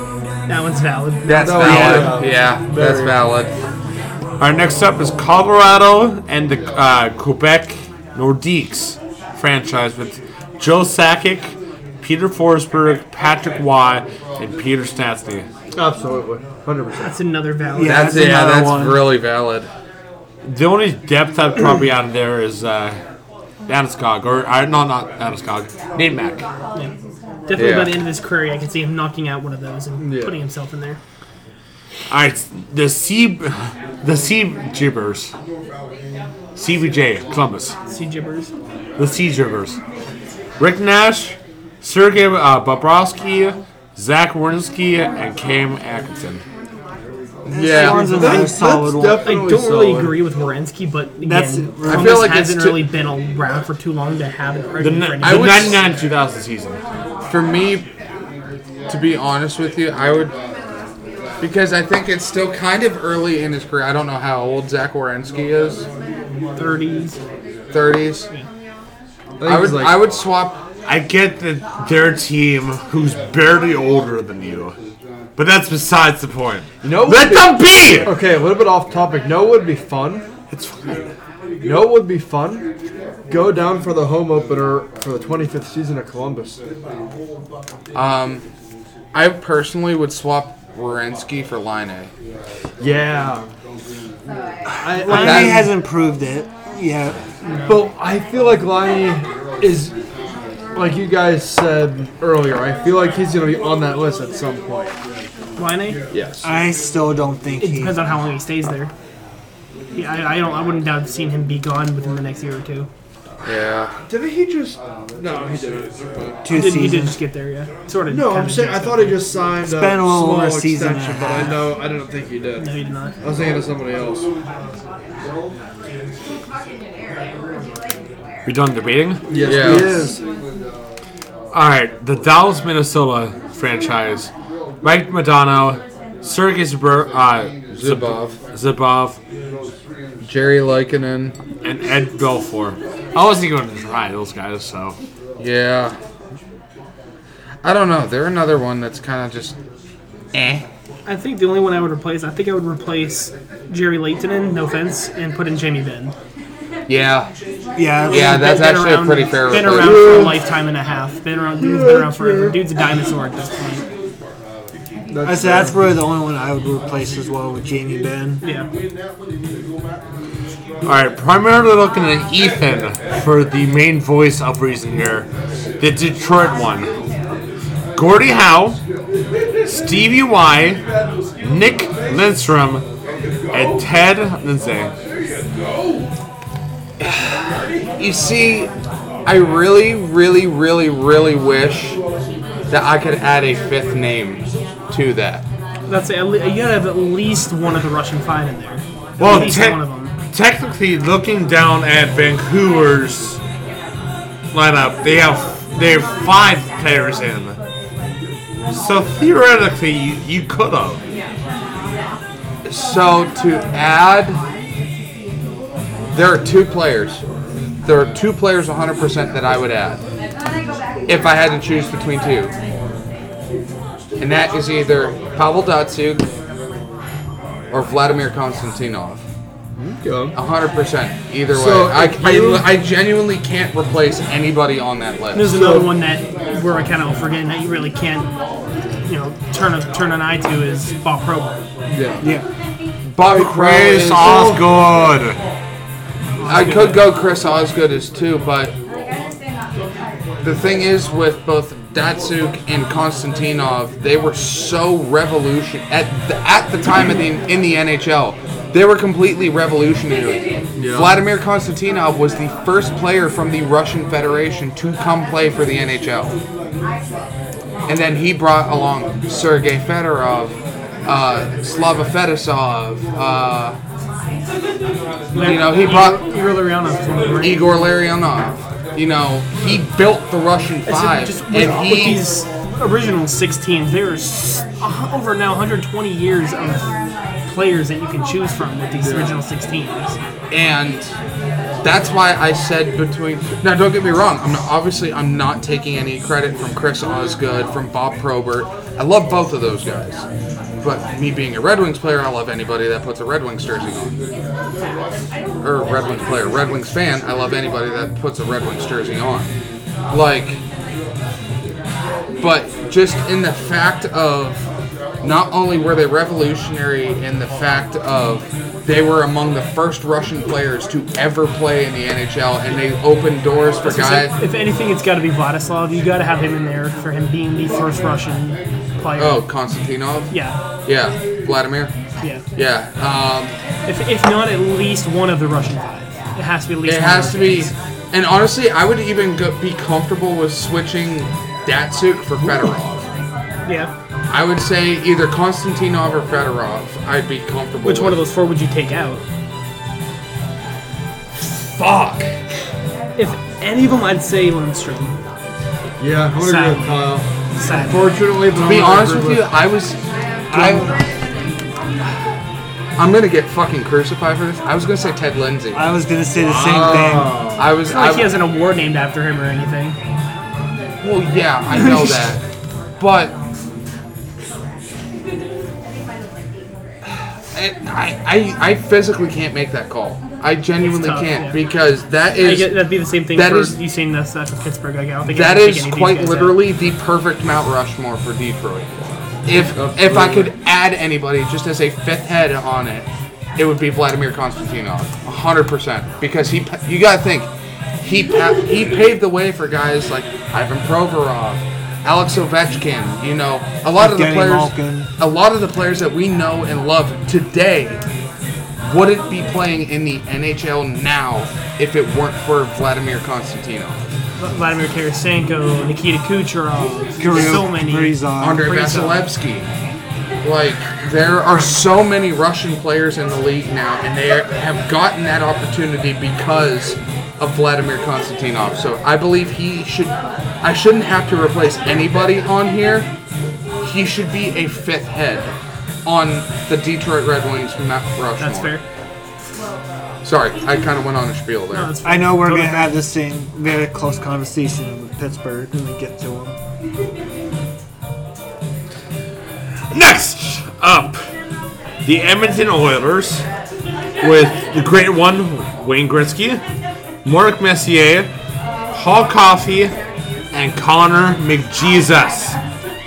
That one's valid. That's No, yeah. valid. Yeah, that's Very. valid. Our next up is Colorado and the uh, Quebec Nordiques franchise with Joe Sakic, Peter Forsberg, Patrick Waugh, and Peter Stastny. Absolutely, hundred percent. That's another valid. Yeah. That's, That's yeah, another that's one. really valid. The only depth I'd probably out of there is uh, Anaskog, or uh, no, not Anaskog, Nate Mack. Definitely Yeah. by the end of his career, I can see him knocking out one of those and Yeah. putting himself in there. All right, the C, the C Jibbers, CBJ Columbus. See gibbers. the Sea Drivers. Rick Nash, Sergey uh, Bobrovsky, Zach Wernsky, and Cam Atkinson. Yeah, One's another solid one. I don't really agree with Wierenski, but again, That's- I Columbus feel like it's hasn't too- really been around for too long to have an The, argument. for ni- anybody. the would- 99 2000 season. for me, to be honest with you, I would because I think it's still kind of early in his career. I don't know how old Zach Wierenski is, 30s. thirties. I would I would swap. I get that their team, who's barely older than you, but that's besides the point. No, Let them be! Okay, a little bit off topic. No would be fun. It's fine. You know what would be fun? Go down for the home opener for the 25th season of Columbus. um, I personally would swap Wierenski for Line A. Yeah. I, Liney I, That- hasn't proved it yet. but I feel like Liney is, like you guys said earlier, I feel like he's going to be on that list at some point. Line A? Yes. I still don't think It he. depends on how long he stays there. Yeah, I, I don't. I wouldn't doubt seeing him be gone within the next year or two. Yeah, Didn't he just. No, he didn't. Two He did, he did seasons. just get there, yeah. Sort of. No, I'm saying I thought he just signed a been a little small over a season and a extension, but I half. know I didn't think he did. No, he did not. I was thinking of somebody else. We done debating? Yes, Yeah. he is. All right, the Dallas, Minnesota franchise. Mike Madonna, Sergey Zber- uh, Zub- Zubov. Zubov, Jerry Likinen. and Ed Belfour. I wasn't going to try those guys, so Yeah. I don't know. They're another one that's kind of just eh. I think the only one I would replace, I think I would replace Jerry Leighton, no offense, and put in Jamie Benn. yeah. Yeah, Yeah, that's Been actually a around- pretty fair. Been replacement. around for a lifetime and a half. Been around. Dude's been around forever. Dude's a dinosaur at this point. I said that's probably the only one I would replace as well with Jamie Ben. Yeah. All right, primarily looking at Ethan for the main voice of reason here. The Detroit one. Gordie Howe, Stevie Y, Nick Lindstrom, and Ted Lindsay. You see, I really, really, really, really wish that I could add a fifth name to that. That's it. At le- You gotta have at least one of the Russian five in there. Well, at least tech- one of them. technically, looking down at Vancouver's lineup, they have they have five players in. So theoretically, you, you could have. So to add, there are two players. There are two players 100% that I would add if I had to choose between two. And that is either Pavel Datsuk or Vladimir Konstantinov. Go. 100%. Either way. So I, if you- I, I genuinely can't replace anybody on that list. There's another one that we're kind of forgetting that you really can't, you know, turn a turn an eye to is Bob Probert. Yeah. Bobby Crow Chris is- Osgood. I could go Chris Osgood is too, but the thing is with both Datsuk and Konstantinov, they were so revolution at the, at the time of the, in the NHL. They were completely revolutionary. Vladimir Konstantinov was the first player from the Russian Federation to come play for the NHL. And then he brought along Sergei Fedorov, uh, Slava Fedosov, uh, you know, he brought Igor Larionov's one of the Igor Larionov. You know, he built the Russian It's Five, just with, and with he these original 16s, there's over now 120 years of players that you can choose from with these original 16s. and that's why I said between. Now, don't get me wrong. I'm not, obviously I'm not taking any credit from Chris Osgood, from Bob Probert. I love both of those guys, But me being a Red Wings player, I love anybody that puts a Red Wings jersey on. Or er, Red Wings player, Red Wings fan, I love anybody that puts a Red Wings jersey on. Like, but just in the fact of not only were they revolutionary in the fact of they were among the first Russian players to ever play in the NHL, and they opened doors for guys. If anything, it's got to be Vladislav. You got to have him in there for him being the first Russian player. Oh, Konstantinov. Yeah, Yeah, Vladimir. yeah. Yeah, Um, If, if not at least one of the Russian five, it has to be at um, least. it one has of to the be. guys. And honestly, I would even go, be comfortable with switching Datsuk for Fedorov. Yeah. I would say either Konstantinov or Fedorov. I'd be comfortable. Which one of with. those four would you take out? Fuck. If any of them, I'd say Lindstrom. Yeah, I'm gonna Sad. go with Kyle. Sad. Fortunately, but To be honest with you, I was. I, I'm gonna get fucking crucified for this. I was gonna say Ted Lindsay. I was gonna say the same I was. It's not like he I, has an award named after him or anything. well, yeah, I know that, but. I, I, I- I physically can't make that call. I genuinely tough, can't yeah. because that I is get, that'd be the same thing that for is- you saying this uh, for Pittsburgh. Like, I don't think I That would take is any of these quite guys out. literally the perfect Mount Rushmore for Detroit. If if I could add anybody just as a fifth head on it, it would be Vladimir Konstantinov, hundred percent. Because he, pa- you gotta think, he pa- he paved the way for guys like Ivan Provorov, Alex Ovechkin. You know, a lot of the Evgeny players, Malkin. a lot of the players that we know and love today wouldn't be playing in the NHL now if it weren't for Vladimir Konstantinov. Vladimir Tarasenko, Nikita Kucherov, thing. so many. Kaprizov. Andre Praise Vasilevsky. Like there are so many Russian players in the league now, and they are, have gotten that opportunity because of Vladimir Konstantinov. So I believe he should. I shouldn't have to replace anybody on here. He should be a fifth head on the Detroit Red Wings Mount Rushmore. That's fair. Sorry, I kind of went on a spiel there. No, that's fair. I know we're Totally gonna fair. have this same very close conversation with Pittsburgh when we get to them. Next up, the Edmonton Oilers with the great one, Wayne Gretzky, Mark Messier, Paul Coffey, and Connor McJesus.